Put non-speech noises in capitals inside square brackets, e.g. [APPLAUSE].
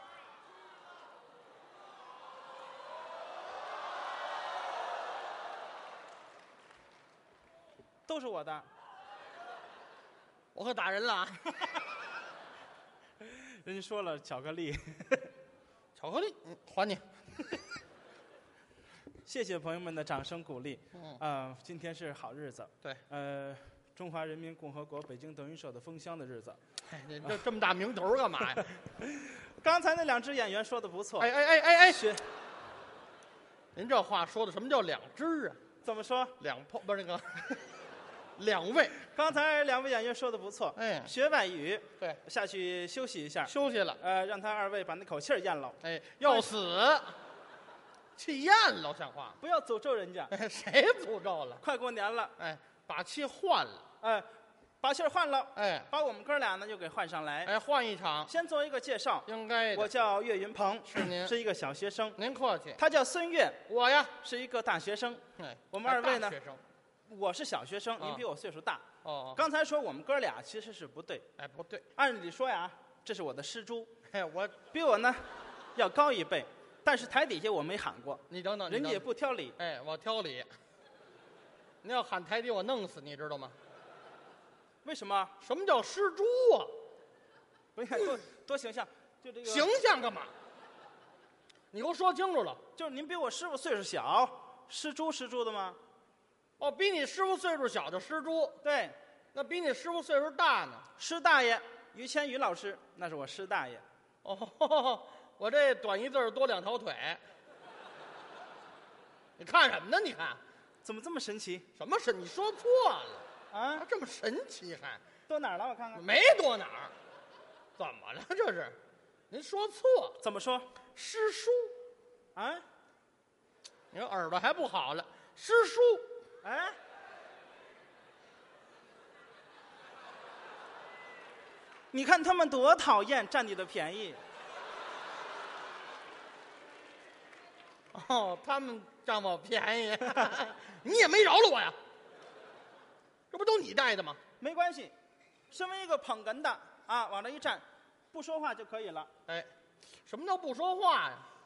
都是我的。我可打人了啊！人家说了，巧克力， [LAUGHS] 巧克力，嗯，还你。谢谢朋友们的掌声鼓励。嗯，嗯，今天是好日子。对。呃，中华人民共和国北京德云社的封箱的日子。哎，你这这么大名头干嘛 [LAUGHS] 呀？刚才那两只演员说的不错。哎哎哎哎哎，学您这话说的什么叫两只啊？怎么说？两炮不是那个 [LAUGHS] 两位？刚才两位演员说的不错。哎，学外语，对，下去休息一下。休息了。呃，让他二位把那口气儿咽了，哎，要死，气咽了，像话吗？不要诅咒人家。哎，谁诅咒了？快过年了，哎，把气换了。呃，把信儿换了，哎把我们哥俩呢又给换上来。哎，换一场先做一个介绍，应该我的。叫岳云鹏，是您是一个小学生，您客气，他叫孙越，我呀，是一个大学生。哎，我们二位呢还大学生我是小学生，啊您比我岁数大。哦，哦刚才说我们哥俩其实是不对，哎，不对，按理说呀，这是我的师叔，哎，我比我呢要高一辈，但是台底下我没喊过，你等嗯等，你人家等也等不挑理。哎，我挑理。你要喊台底，我弄死你，知道吗？为什么？什么叫失猪啊？不 [LAUGHS] 看多多形象，就这个形，象干嘛？你给我说清楚了。就是您比我师傅岁数小，师猪师猪的吗？哦，比你师傅岁数小的师猪，对，那比你师傅岁数大呢。师大爷于谦于老师，那是我师大爷。哦， [LAUGHS] 我这短一字儿多两条腿。你看什么呢？你看怎么这么神奇什么神？你说错了，还啊？这么神奇还？到哪儿了？我看看，没多哪儿，怎么了这是？您说错了，怎么说师叔。啊？你说耳朵还不好了，师叔，哎，你看他们多讨厌，占你的便宜。哦，他们占我便宜， [LAUGHS] 你也没饶了我呀，这不都你带的吗？没关系，身为一个捧哏的啊，往那一站，不说话就可以了。哎，什么叫不说话呀？